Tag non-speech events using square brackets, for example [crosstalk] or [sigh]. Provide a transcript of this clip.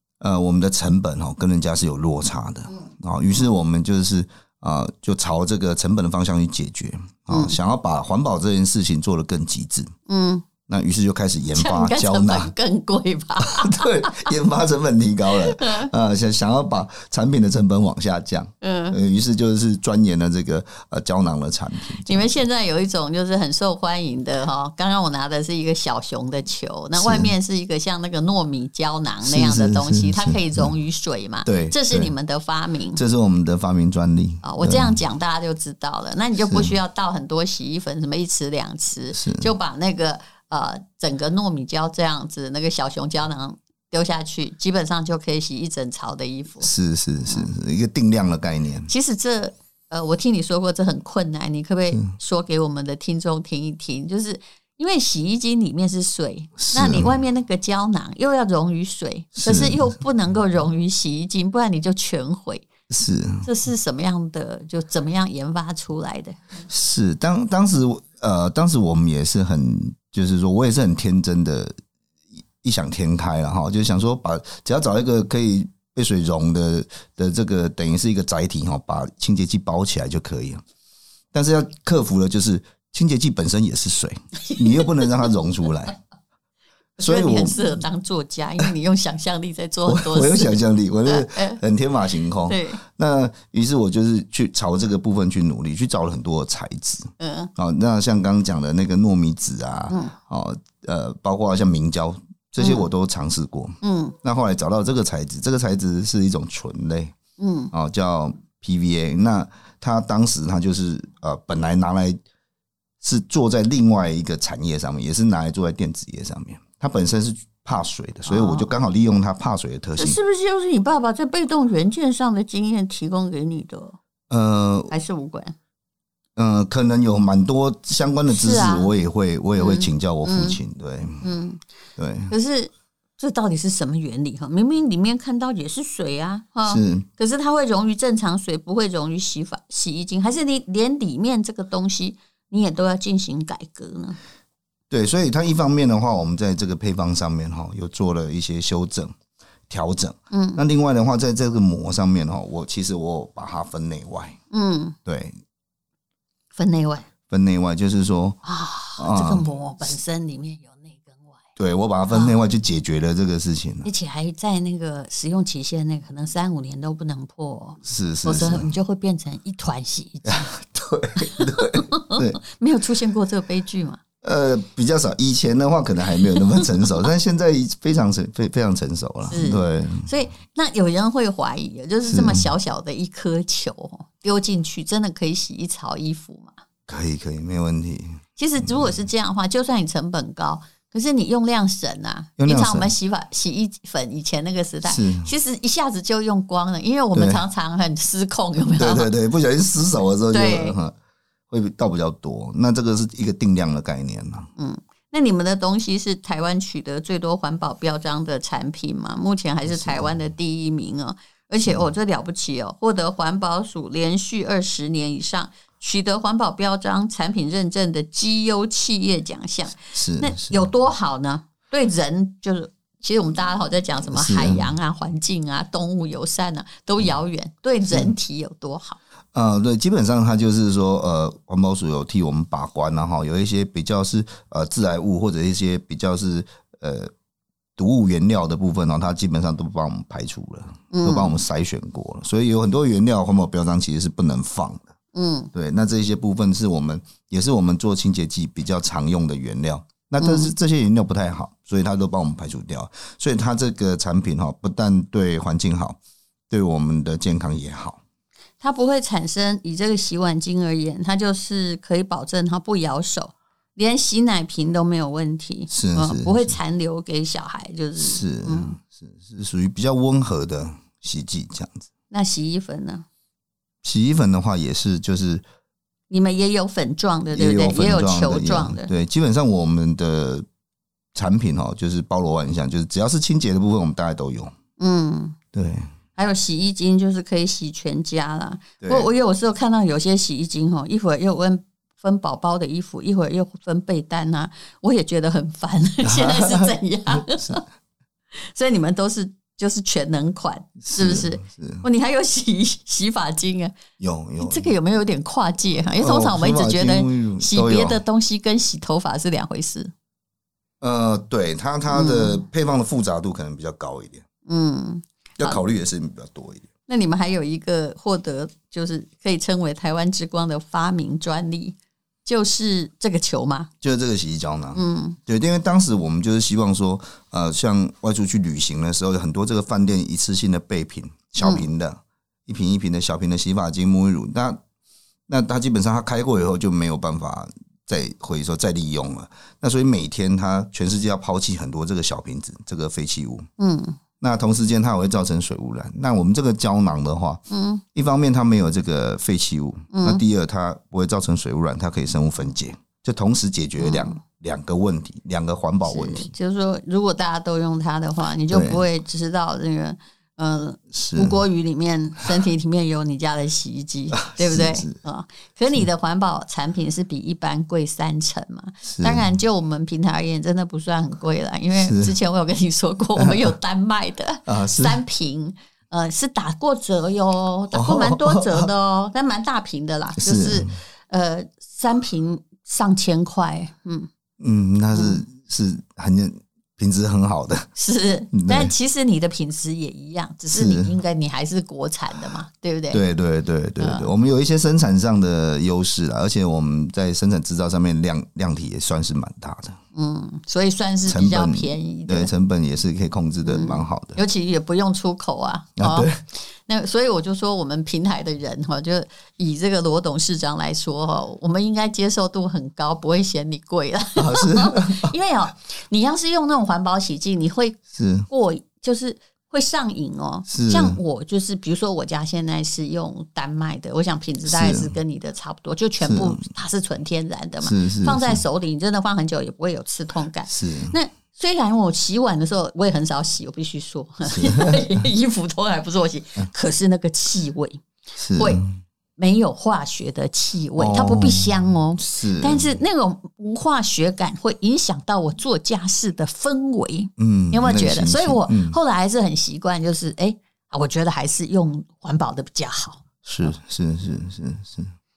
呃，我们的成本哈跟人家是有落差的嗯啊，于是我们就是啊、呃就朝这个成本的方向去解决啊，嗯想要把环保这件事情做得更极致。 [laughs] 嗯，那于是就开始研这样 [laughs] 应发该胶成囊本，更贵吧？ [laughs] 对，研发成本提高 [laughs] 了，呃，想想要把产品的成本往下降，嗯。呃，于是就是钻研了这个呃胶囊的产品。你们现在有一种就是很受欢迎的哈，刚刚我拿的是一个小熊的球，那是外面是一个像那个糯米胶囊那样的是是东西，是它是可以溶于水嘛？对这是对你们的发明这是我们的发明专利啊、我对这样讲大家就知道了，那你就不需要倒很多洗衣粉，什么一匙两匙是，就把那个呃整个糯米胶这样子那个小熊胶囊丢下去，基本上就可以洗一整槽的衣服。嗯是是是是一个定量的概念。其实这呃，我听你说过这很困难，你可不可以说给我们的听众听一听？就是因为洗衣机里面是水，是啊那你外面那个胶囊又要溶于水，可是是又不能够溶于洗衣机，不然你就全毁。是这是什么样的？就怎么样研发出来的？是，当当时我呃，当时我们也是很，就是说我也是很天真的，异想天开了哈，就想说把只要找一个可以被水溶的的这个，等于是一个载体哈，把清洁剂包起来就可以了。但是要克服的就是清洁剂本身也是水，你又不能让它溶出来，所 [laughs] 以我觉得我你很适合当作家，因为你用想象力在做我很多事。我有想象力，我是呃呃很天马行空。对，那于是我就是去朝这个部分去努力，去找了很多的材质嗯啊、哦。那像刚刚讲的那个糯米纸啊，嗯哦呃，包括像明胶这些我都尝试过。嗯那后来找到这个材质，这个材质是一种醇类嗯哦，叫 PVA。那它当时它就是呃，本来拿来是做在另外一个产业上面，也是拿来做在电子业上面。它本身是怕水的，所以我就刚好利用它怕水的特这性。哦是不是就是你爸爸在被动元件上的经验提供给你的，呃，还是无关？嗯，可能有蛮多相关的知是识啊，我也会我也会嗯请教我父亲。对嗯，对，可是这到底是什么原理哈？明明里面看到也是水啊，哈，是可是它会溶于正常水，不会溶于洗发洗衣精，还是你连里面这个东西你也都要进行改革呢？对，所以它一方面的话，我们在这个配方上面哈，有做了一些修整、调整。嗯那另外的话，在这个膜上面哈，我其实我有把它分内外，嗯，对，分内外分内外就是说，啊，这个膜本身里面有内跟外，对我把它分内外去解决了这个事情了而。且还在那个使用期限内，可能三五年都不能破哦，是是否是则，你就会变成一团洗衣机。 [laughs] 对对对， [laughs] 没有出现过这个悲剧嘛？呃，比较少。以前的话可能还没有那么 [laughs] 成熟，但现在非常成非非常成熟了。是对，所以那有人会怀疑，就是这么小小的一颗球哦丢进去，真的可以洗一槽衣服吗？可以可以，没有问题。其实如果是这样的话，就算你成本高，可是你用量省啊。嗯平用量省常我们洗发洗衣粉以前那个时代是，其实一下子就用光了，因为我们对常常很失控，有没有？对 [laughs] 对对，不小心失手的时候就对嗯会倒比较多。那这个是一个定量的概念啊了。那你们的东西是台湾取得最多环保标章的产品吗？目前还啊是台湾的第一名哦，而嗯且哦，这了不起哦，获得环保署连续二十年以上取得环保标章产品认证的绩优企业奖项，是啊那是有多好呢？对人就是，其实我们大家好在讲什么是啊嗯海洋啊、环境啊、动物友善啊，都遥远，对啊人体有多好？呃，对，基本上它就是说，呃，环保署有替我们把关然后有一些比较是呃致癌物或者一些比较是呃毒物原料的部分啊呢，它基本上都帮我们排除了，嗯都帮我们筛选过了，所以有很多原料环保标章其实是不能放的。嗯对，那这些部分是我们也是我们做清洁剂比较常用的原料。那但嗯是这些原料不太好，所以它都帮我们排除掉。所以它这个产品哈，不但对环境好，对我们的健康也好。它不会产生以这个洗碗巾而言，它就是可以保证它不咬手，连洗奶瓶都没有问题，是嗯是不会是残留给小孩。就是是、嗯是是属于比较温和的洗剂这样子。那洗衣粉呢？洗衣粉的话也是，就是你们也有粉状的，对也不有对？粉也有状球的状也的有，对，基本上我们的产品哦，就是包罗万象，就是只要是清洁的部分，我们大概都有。嗯。对，还有洗衣精，就是可以洗全家啦。对我我有时候看到有些洗衣精哦，一会儿又分分宝宝的衣服，一会儿又分被单啊，我也觉得很烦。 [laughs] 现在是怎样？ [laughs] 是所以你们都是就是全能款， [laughs] 是不是？是哦，你还有洗洗发精啊？有有这个有没有有点跨界啊哈、因哦为通常我们一直觉得洗别的东西跟洗头发是两回事。呃，对它它的配方的复杂度可能比较高一点，嗯，要考虑的事情比较多一点。那你们还有一个获得就是可以称为台湾之光的发明专利，就是这个球吗？就是这个洗衣胶囊，嗯对，因为当时我们就是希望说，呃，像外出去旅行的时候，有很多这个饭店一次性的备品，小瓶的，一瓶一瓶的小瓶的洗发精、沐浴乳，那那它基本上它开过以后就没有办法再回收、再利用了。那所以每天它全世界要抛弃很多这个小瓶子、这个废弃物，嗯那同时间它也会造成水污染。那我们这个胶囊的话，嗯一方面它没有这个废弃物，那第二它不会造成水污染，它可以生物分解，就同时解决两两、个问题，两个环保问是题。就是说，如果大家都用它的话，你就对不会知道那个嗯，是吴锅鱼里面身体里面有你家的洗衣机，对不对是是啊？可你的环保产品是比一般贵三成嘛？是当然，就我们平台而言，真的不算很贵了，因为是之前我有跟你说 [laughs] 过，我们有单卖的啊是哦三瓶。呃，是打过折哟，打过蛮多折的哦，但蛮大瓶的啦，就是是呃三瓶上千块，嗯，嗯，那是、是很品质很好的，是嗯，对但其实你的品质也一样，只是你是应该你还是国产的嘛，对不对？对对对对对，嗯我们有一些生产上的优势啦，而且我们在生产制造上面量量体也算是蛮大的，嗯，所以算是比成较本便宜对的，嗯成本也是可以控制的蛮好的。尤其也不用出口啊。啊，对，那所以我就说，我们平台的人哈，就以这个罗董事长来说哈，我们应该接受度很高，不会嫌你贵了。啊 [laughs] 因为哦，你要是用那种环保洗剂，你会 [laughs] 是是过就是会上瘾哦。是像我就是，比如说我家现在是用丹麦的，我想品质大概是是跟你的差不多，就全部它是纯天然的嘛，是是，放在是手里你真的放很久也不会有刺痛感。是那虽然我洗碗的时候我也很少洗，我必须说， [laughs] 嗯衣服都还不是我洗，可是那个气味是会没有化学的气味，它不必香哦。是，但是那种无化学感会影响到我做家事的氛围，嗯，你有没有那个觉得？心所以情我嗯后来还是很习惯，就是哎、啊我觉得还是用环保的比较好。是是是是是，